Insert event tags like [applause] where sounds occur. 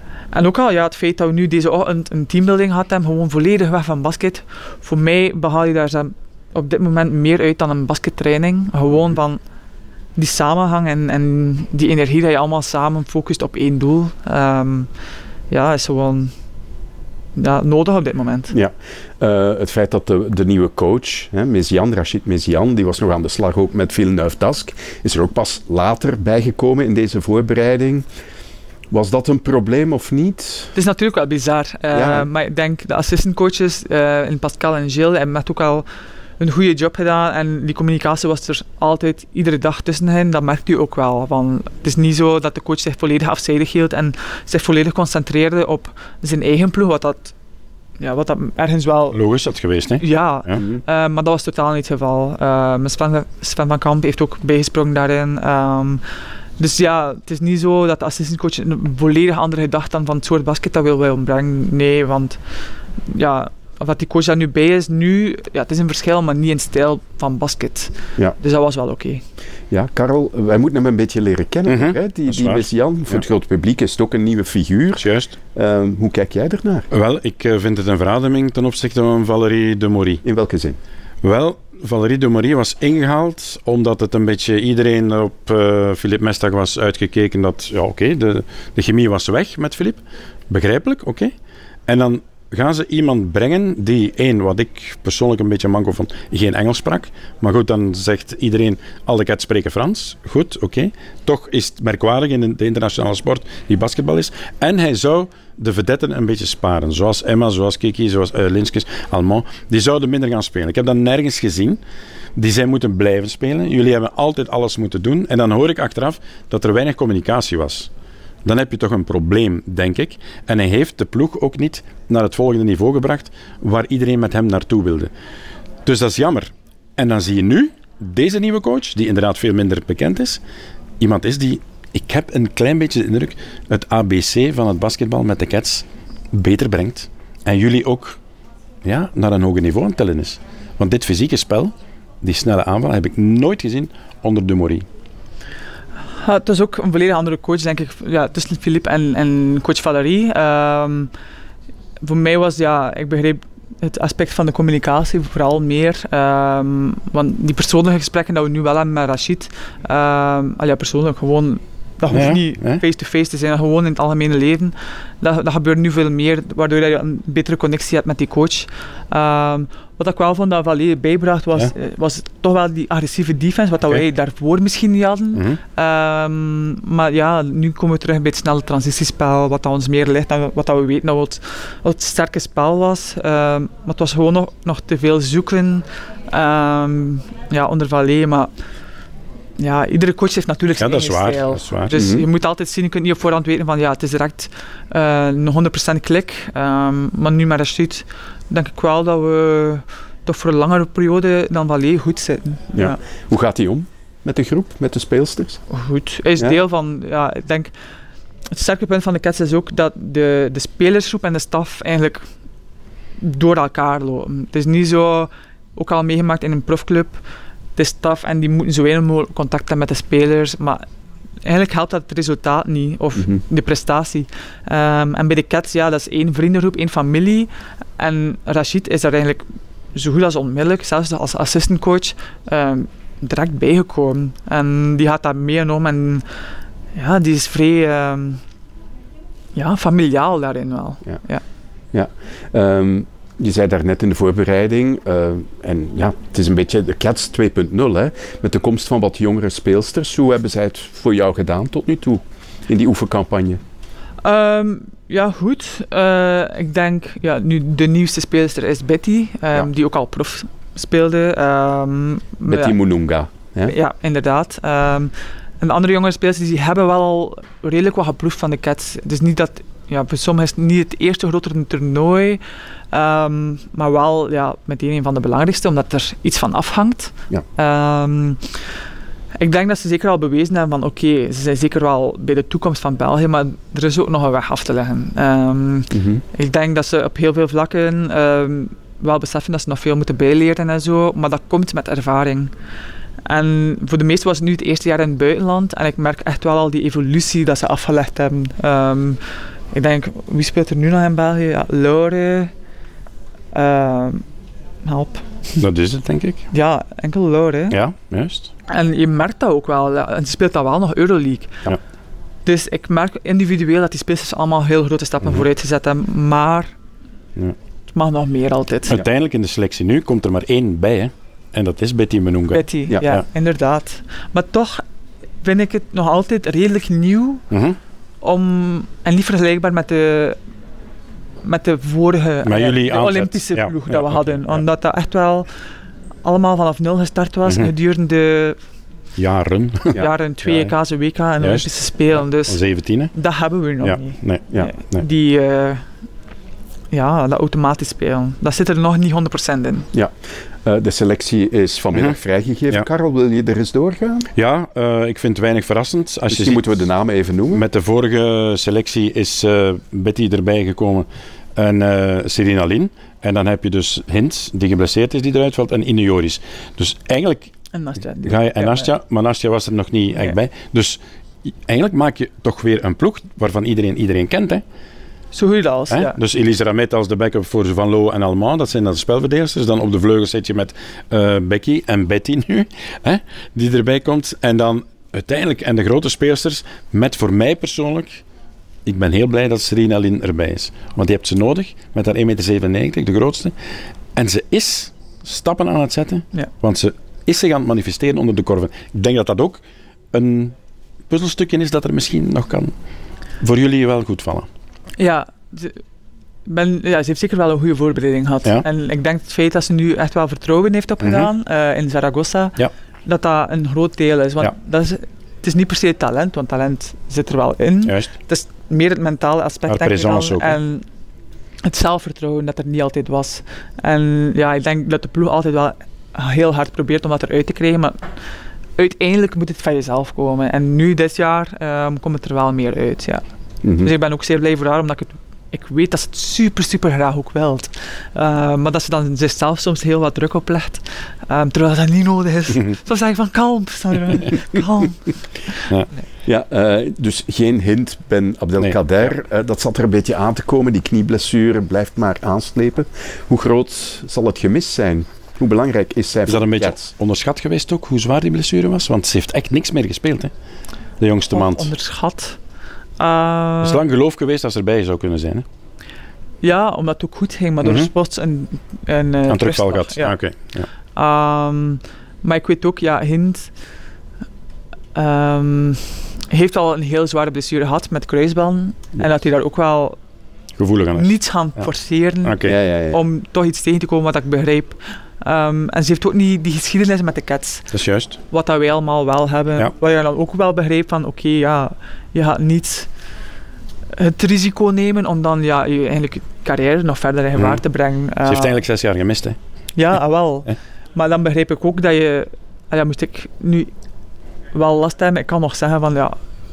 En ook al ja, het feit dat we nu deze ochtend een teambuilding hebben, gewoon volledig weg van basket. Voor mij behaal je daar op dit moment meer uit dan een baskettraining. Gewoon van die samenhang en, en die energie dat je allemaal samen focust op één doel. ehm, ja, is gewoon ja, nodig op dit moment. Ja, Eh, het feit dat de, de nieuwe coach, hè, Mezian, die was nog aan de slag ook met Villeneuve Dask, is er ook pas later bijgekomen in deze voorbereiding. Was dat een probleem of niet? Het is natuurlijk wel bizar, eh, Ja. maar ik denk de assistantcoaches uh, in Pascal en Gilles hebben met ook al een goede job gedaan en die communicatie was er altijd iedere dag tussen hen. Dat merkt u ook wel. Van, het is niet zo dat de coach zich volledig afzijdig hield en zich volledig concentreerde op zijn eigen ploeg, wat dat, ja, wat dat ergens wel... Logisch dat geweest, hè? Ja, Ja. Eh, maar dat was totaal niet het geval. Eh, Sven, Sven van Kamp heeft ook bijgesprongen daarin. Ehm, dus ja, het is niet zo dat de assistantcoach een volledig andere gedachte dan van het soort basket dat wil wij brengen. Nee, want ja, of dat die coach daar nu bij is, nu, ja, het is een verschil, maar niet in stijl van basket. Ja. Dus dat was wel oké. Ja, Karel, wij moeten hem een beetje leren kennen. Mhm, hè? Die, die. Mezian, voor Ja. het grote publiek is het ook een nieuwe figuur. Juist. Ehm, hoe kijk jij ernaar? Wel, ik eh, vind het een verademing ten opzichte van Valérie de Morie. In welke zin? Wel, Valérie de Marie was ingehaald omdat het een beetje iedereen op eh Philippe Mestag was uitgekeken dat, ja oké, de, de chemie was weg met Philippe. Begrijpelijk, oké. En dan gaan ze iemand brengen die, één, wat ik persoonlijk een beetje manco vond, geen Engels sprak. Maar goed, dan zegt iedereen, alle cats spreken Frans. Goed, oké. Toch is het merkwaardig in de internationale sport die basketbal is. En hij zou de vedetten een beetje sparen. Zoals Emma, zoals Kiki, zoals uh, Linskes. Die zouden minder gaan spelen. Ik heb dat nergens gezien. Die zij moeten blijven spelen. Jullie hebben altijd alles moeten doen. En dan hoor ik achteraf dat er weinig communicatie was. Dan heb je toch een probleem, denk ik. En hij heeft de ploeg ook niet naar het volgende niveau gebracht waar iedereen met hem naartoe wilde. Dus dat is jammer. En dan zie je nu deze nieuwe coach, die inderdaad veel minder bekend is, iemand is die, ik heb een klein beetje de indruk, het ABC van het basketbal met de Cats beter brengt. En jullie ook ja, naar een hoger niveau aan het tellen is. Want dit fysieke spel, die snelle aanval, heb ik nooit gezien onder de Morie. Het is ook een volledig andere coach, denk ik, ja, tussen Philippe en, en coach Valerie. Um, voor mij was, ja, ik begreep het aspect van de communicatie vooral meer. Um, want die persoonlijke gesprekken dat we nu wel hebben met Rachid, um, persoonlijk gewoon dat hoeft Ja, niet face-to-face te zijn, gewoon in het algemene leven. Dat, dat gebeurt nu veel meer, waardoor je een betere connectie hebt met die coach. Um, wat ik wel vond dat Valérie bijbracht was, Ja. eh, was toch wel die agressieve defense, wat dat wij daarvoor misschien niet hadden. Mhm. Um, maar ja, nu komen we terug bij het snelle transitiespel, wat dat ons meer ligt dan wat dat we weten dat het, wat het sterke spel was. Um, maar het was gewoon nog, nog te veel zoeken ja, onder Valérie, maar ja, iedere coach heeft natuurlijk Ja, zijn dat is waar. stijl. Dat is waar. Dus Mhm. je moet altijd zien, je kunt niet op voorhand weten van ja, het is direct uh, een 100% klik. Um, maar nu met Rashid denk ik wel dat we toch voor een langere periode dan Valérie goed zitten. Ja. ja. Hoe gaat hij om met de groep, met de speelsters? Goed. Hij is Ja? deel van, ja, ik denk, het sterke punt van de Cats is ook dat de, de spelersgroep en de staf eigenlijk door elkaar lopen. Het is niet zo, ook al meegemaakt in een profclub, de staf en die moeten zo weinig mogelijk contact hebben met de spelers, maar eigenlijk helpt dat het resultaat niet, of Mhm. de prestatie. Um, en bij de Cats, ja, dat is één vriendengroep, één familie. En Rachid is daar eigenlijk zo goed als onmiddellijk, zelfs als assistantcoach. Um, direct bijgekomen. En die gaat dat meegenomen en ja, die is vrij ehm, ja, familiaal daarin wel. Ehm, je zei daarnet in de voorbereiding, eh, en ja, het is een beetje de Cats 2.0, hè, met de komst van wat jongere speelsters. Hoe hebben zij het voor jou gedaan tot nu toe in die oefencampagne? Ehm, ja, goed. Eh, ik denk, ja, nu de nieuwste speelster is Betty, ehm, Ja. die ook al prof speelde. Ehm, Betty ja, Mununga. Hè? Ja, inderdaad. En de andere jongere spelers die hebben wel al redelijk wat geproefd van de Cats. Is niet dat, ja, voor sommigen is het niet het eerste grotere toernooi, ehm, maar wel ja, meteen een van de belangrijkste, omdat er iets van afhangt. Ja. Ehm, ik denk dat ze zeker al bewezen hebben van oké, ze zijn zeker wel bij de toekomst van België, maar er is ook nog een weg af te leggen. Ehm, Mhm. ik denk dat ze op heel veel vlakken wel beseffen dat ze nog veel moeten bijleren en zo, maar dat komt met ervaring. En voor de meesten was het nu het eerste jaar in het buitenland en ik merk echt wel al die evolutie dat ze afgelegd hebben. Ik denk, wie speelt er nu nog in België? Ja, Laure. ehm, help. Dat is het, denk ik. Ja, enkel Laure. hè. Ja, juist. En je merkt dat ook wel. En ze speelt dat wel nog Euroleague. Ja. Dus ik merk individueel dat die spelers allemaal heel grote stappen Mhm. vooruit gezet hebben. Maar Ja. het mag nog meer altijd. Uiteindelijk in de selectie nu komt er maar één bij, hè. En dat is Betty Menunga. Betty, Ja. ja, Ja. inderdaad. Maar toch vind ik het nog altijd redelijk nieuw Mhm. Om, en niet vergelijkbaar met de, met de vorige Met eh, de. Olympische Ja, ploeg dat we hadden. Omdat dat echt wel allemaal vanaf nul gestart was Mhm. gedurende [laughs] Jaren. Ja. jaren twee Ja. EK's, WK en. Olympische Spelen. Dus 17, hè. dat hebben we nog Ja, niet. nee. Ja. Nee. Die, eh, ja, dat automatisch spelen. Dat zit er nog niet 100% in. Eh, de selectie is vanmiddag Mhm. vrijgegeven. Ja. Karel, wil je er eens doorgaan? Ja, eh, ik vind het weinig verrassend. Als je Misschien ziet, moeten we de namen even noemen. met de vorige selectie is eh, Betty erbij gekomen en eh Serena Lin. En dan heb je dus Hint, die geblesseerd is, die eruit valt, en Ine Joris. Dus eigenlijk En Nastja. ga je... En ja, Nastja, maar Nastja was er nog niet echt Nee. bij. Dus eigenlijk maak je toch weer een ploeg waarvan iedereen iedereen kent, hè. Zo goed als, Hè? ja. Dus Elise Ramet als de backup voor Van Loo en Alman, dat zijn dan de spelverdedigers. Dan op de vleugels zit je met eh, Becky en Betty nu, hè, die erbij komt. En dan uiteindelijk, en de grote speelsters, met voor mij persoonlijk, ik ben heel blij dat Serena Lin erbij is. Want die hebt ze nodig, met haar 1,97 meter, de grootste. En ze is stappen aan het zetten, Ja. want ze is zich aan het manifesteren onder de korven. Ik denk dat dat ook een puzzelstukje is dat er misschien nog kan voor jullie wel goed vallen. Ja, ze, ben, ja, ze heeft zeker wel een goede voorbereiding gehad. Ja. En ik denk het feit dat ze nu echt wel vertrouwen heeft opgedaan eh, in Zaragoza, Ja. dat dat een groot deel is. Want Ja. dat is, het is niet per se talent, want talent zit er wel in. Juist. Het is meer het mentale aspect denk ik ook. En het zelfvertrouwen dat er niet altijd was. En ja, ik denk dat de ploeg altijd wel heel hard probeert om dat eruit te krijgen, maar uiteindelijk moet het van jezelf komen. En nu, dit jaar, ehm, komt het er wel meer uit, ja. Mhm. Dus ik ben ook zeer blij voor haar, omdat ik, het, ik weet dat ze het super, super graag ook wilt. Uh, maar dat ze dan zichzelf soms heel wat druk oplegt, um, terwijl dat niet nodig is. Soms zeg ik van, kalm, Sandra, [laughs] kalm. Ja, uh, dus geen hint Ben Abdelkader. Nee. Uh, dat zat er een beetje aan te komen. Die knieblessure blijft maar aanslepen. Hoe groot zal het gemist zijn? Hoe belangrijk is zij Is dat een beetje onderschat geweest ook, hoe zwaar die blessure was? Want ze heeft echt niks meer gespeeld, hè? De jongste maand. Onderschat. Uh, het is lang geloof geweest dat ze erbij zou kunnen zijn, hè? Ja, omdat het ook goed ging, maar door mm -hmm. spots een, een, uh, terugval gehad. Ja. Ah. Okay. Ja. Um, maar ik weet ook, ja, Hint um, heeft al een heel zware blessure gehad met kruisbanden. Ja. En dat hij daar ook wel gevoelig aan is. niets gaan forceren okay. ja, ja, om toch iets tegen te komen wat ik begrijp. Um, en ze heeft ook niet die geschiedenis met de Cats. Dat is juist. Wat dat wij allemaal wel hebben. Wat je dan ook wel begrijpt van, oké, okay, ja, je gaat niet het risico nemen om dan ja, je eigenlijk carrière nog verder in gevaar mm. te brengen. Ze heeft eigenlijk zes jaar gemist, hè? Ja, wel. [laughs] Eh? Maar dan begrijp ik ook dat je... Ja, moest ik nu wel last hebben. Ik kan nog zeggen van, ja,